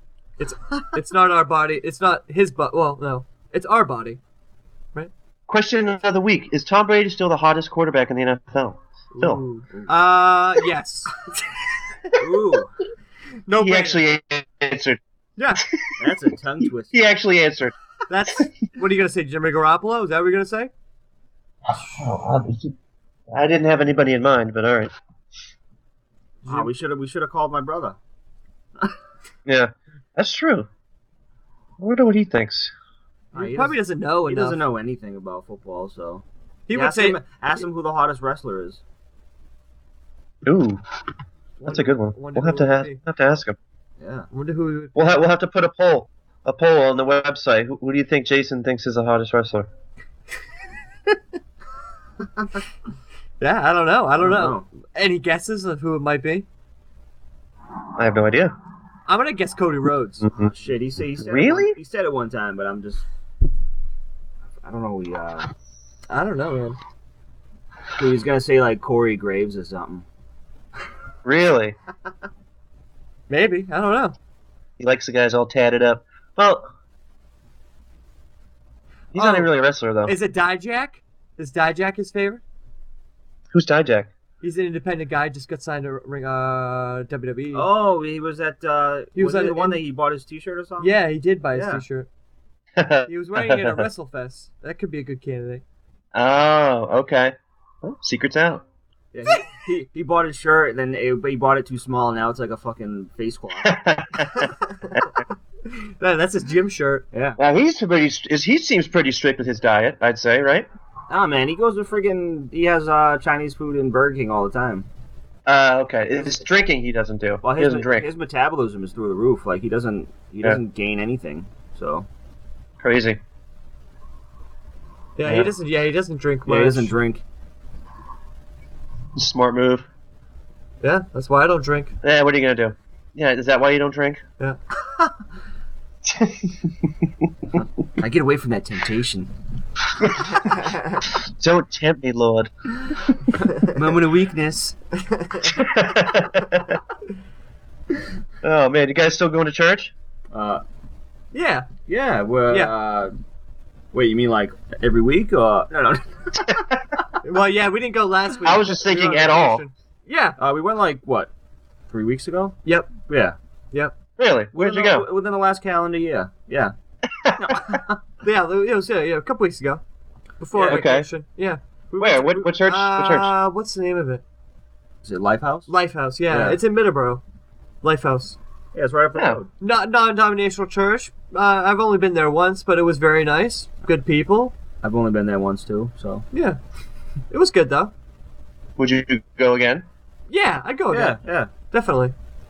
It's it's not our body. It's not his butt. Well, no, it's our body. Question of the week: Is Tom Brady still the hottest quarterback in the NFL? Phil. Ooh. Uh, yes. Ooh, No, He brainer. actually answered. Yeah, that's a tongue twister. He actually answered. that's. What are you gonna say, Jimmy Garoppolo? Is that what you're gonna say? I didn't have anybody in mind, but all right. Oh, we should have we should have called my brother. Yeah, that's true. I wonder what he thinks. Oh, he he probably doesn't know He enough. doesn't know anything about football, so He Yeah, would ask say. him, ask him who the hottest wrestler is. Ooh, that's a good one. Wonder We'll have who to it would have, be. have to ask him. Yeah, Wonder who. He would... We'll have, we'll have to put a poll, a poll on the website. Who, who do you think Jason thinks is the hottest wrestler? Yeah, I don't know. I don't, I don't know. Any guesses of who it might be? I have no idea. I'm gonna guess Cody Rhodes. Mhm. shit. He said he said it Really? one- he said it one time, but I'm just I don't know. We uh, I don't know, man. he was gonna say like Corey Graves or something. Really, Maybe I don't know. he likes the guys all tatted up. Well, he's not Oh. even really a wrestler though. Is it Dijak? Is Dijak his favorite? Who's Dijak? He's an independent guy. Just got signed to ring uh, WWE. Oh, he was at uh, He he was was, at he the an- one that he bought his T-shirt or something. Yeah, he did buy his Yeah. T-shirt. He was wearing it at WrestleFest. That could be a good candidate. oh, okay. Oh, secrets out. Yeah, he, he, he bought his shirt, and then it, but he bought it too small, and now it's like a fucking face cloth. Man, that's his gym shirt. yeah. Now he's pretty. Is he seems pretty strict with his diet? I'd say, right? Ah, man, he goes to friggin' he has uh, Chinese food in Burger King all the time. Uh, okay. It's drinking he doesn't do. Well, he his doesn't me- drink. his metabolism is through the roof. Like he doesn't he Yeah. doesn't gain anything. So Crazy. Yeah, Yeah. he doesn't. Yeah, he doesn't drink much. yeah, he doesn't drink. Smart move. Yeah, that's why I don't drink. Yeah, what are you gonna do? Yeah, is that why you don't drink? Yeah. I get away from that temptation. Don't tempt me, Lord. Moment of weakness. oh man, you guys still going to church? Uh, yeah. Yeah. Well, Yeah. Uh, wait, you mean like every week or no? no. well, yeah, we didn't go last week. I was just We were thinking on at all. vacation. Yeah. Uh, we went like what, three weeks ago? Yep. Yeah. Yep. Really? Where'd you Within go? the- Within the last calendar year. Yeah. Yeah, it was yeah, yeah, a couple weeks ago, before Yeah, okay. vacation. Yeah. We Where? went- What, we- what church? What church? Uh, what's the name of it? Is it Lifehouse? Lifehouse. Yeah, Yeah. it's in Middleborough. Lifehouse. Yeah, it's right up the Yeah. road. Not non-denominational church. Uh, I've only been there once, but it was very nice. Good people. I've only been there once too, so Yeah, it was good though. Would you go again? Oh, Yeah, I'd go again. yeah. Definitely.